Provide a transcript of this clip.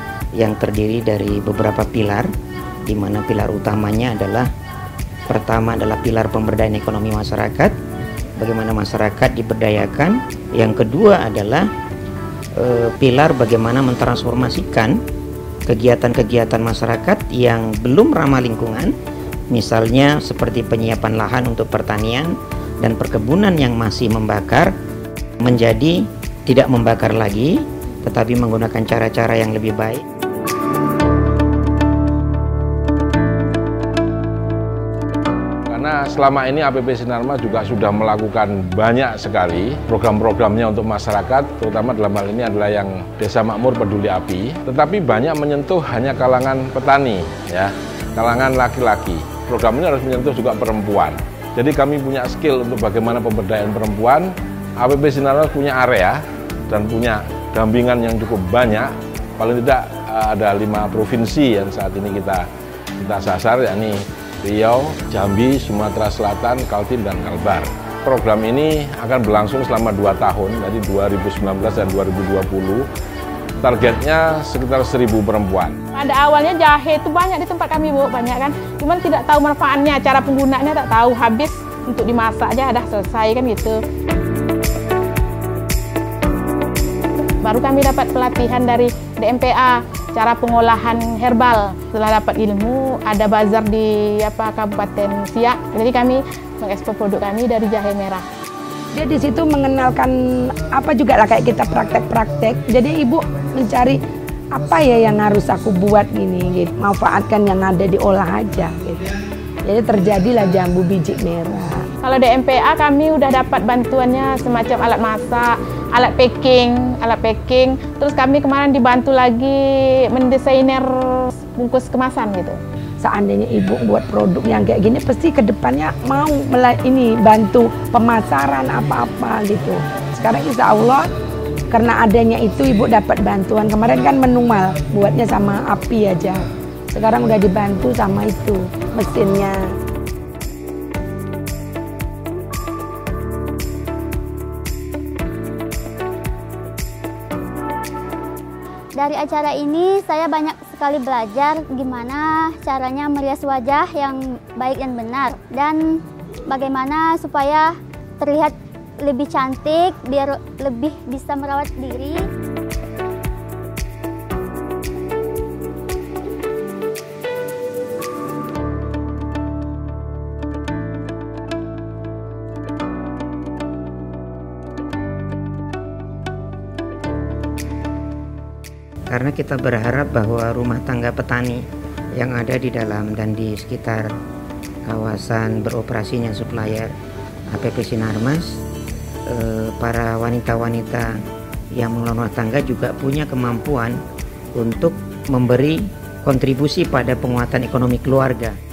yang terdiri dari beberapa pilar di mana pilar utamanya adalah pertama adalah pilar pemberdayaan ekonomi masyarakat bagaimana masyarakat diberdayakan yang kedua adalah e, pilar bagaimana mentransformasikan kegiatan-kegiatan masyarakat yang belum ramah lingkungan misalnya seperti penyiapan lahan untuk pertanian dan perkebunan yang masih membakar menjadi tidak membakar lagi tetapi menggunakan cara-cara yang lebih baik. Karena selama ini APP Sinarmas juga sudah melakukan banyak sekali program-programnya untuk masyarakat, terutama dalam hal ini adalah yang Desa Makmur Peduli Api, tetapi banyak menyentuh hanya kalangan petani, ya, kalangan laki-laki. Program ini harus menyentuh juga perempuan. Jadi kami punya skill untuk bagaimana pemberdayaan perempuan. APP Sinarmas punya area dan punya dampingan yang cukup banyak. Paling tidak eh, ada lima provinsi yang saat ini kita kita sasar, yakni Riau, Jambi, Sumatera Selatan, Kaltim, dan Kalbar. Program ini akan berlangsung selama dua tahun, dari 2019 dan 2020. Targetnya sekitar 1000 perempuan. Pada awalnya jahe itu banyak di tempat kami bu, banyak kan. Cuman tidak tahu manfaatnya, cara penggunaannya tak tahu. Habis untuk dimasak aja dah selesai kan gitu. Baru kami dapat pelatihan dari DMPA, cara pengolahan herbal. Setelah dapat ilmu, ada bazar di apa Kabupaten Siak. Jadi kami mengekspor produk kami dari jahe merah. Dia di situ mengenalkan apa juga lah kayak kita praktek-praktek. Jadi ibu mencari apa ya yang harus aku buat ini, gitu. manfaatkan yang ada diolah aja. Gitu. Jadi terjadilah jambu biji merah. Kalau DMPA kami udah dapat bantuannya semacam alat masak, alat packing, alat packing. Terus kami kemarin dibantu lagi mendesainer bungkus kemasan gitu seandainya ibu buat produk yang kayak gini pasti ke depannya mau ini bantu pemasaran apa-apa gitu sekarang insya Allah karena adanya itu ibu dapat bantuan. Kemarin kan menumal buatnya sama api aja. Sekarang udah dibantu sama itu mesinnya. Dari acara ini saya banyak sekali belajar gimana caranya merias wajah yang baik dan benar dan bagaimana supaya terlihat lebih cantik biar lebih bisa merawat diri. karena kita berharap bahwa rumah tangga petani yang ada di dalam dan di sekitar kawasan beroperasinya supplier APP Sinarmas eh, para wanita-wanita yang mengelola rumah tangga juga punya kemampuan untuk memberi kontribusi pada penguatan ekonomi keluarga.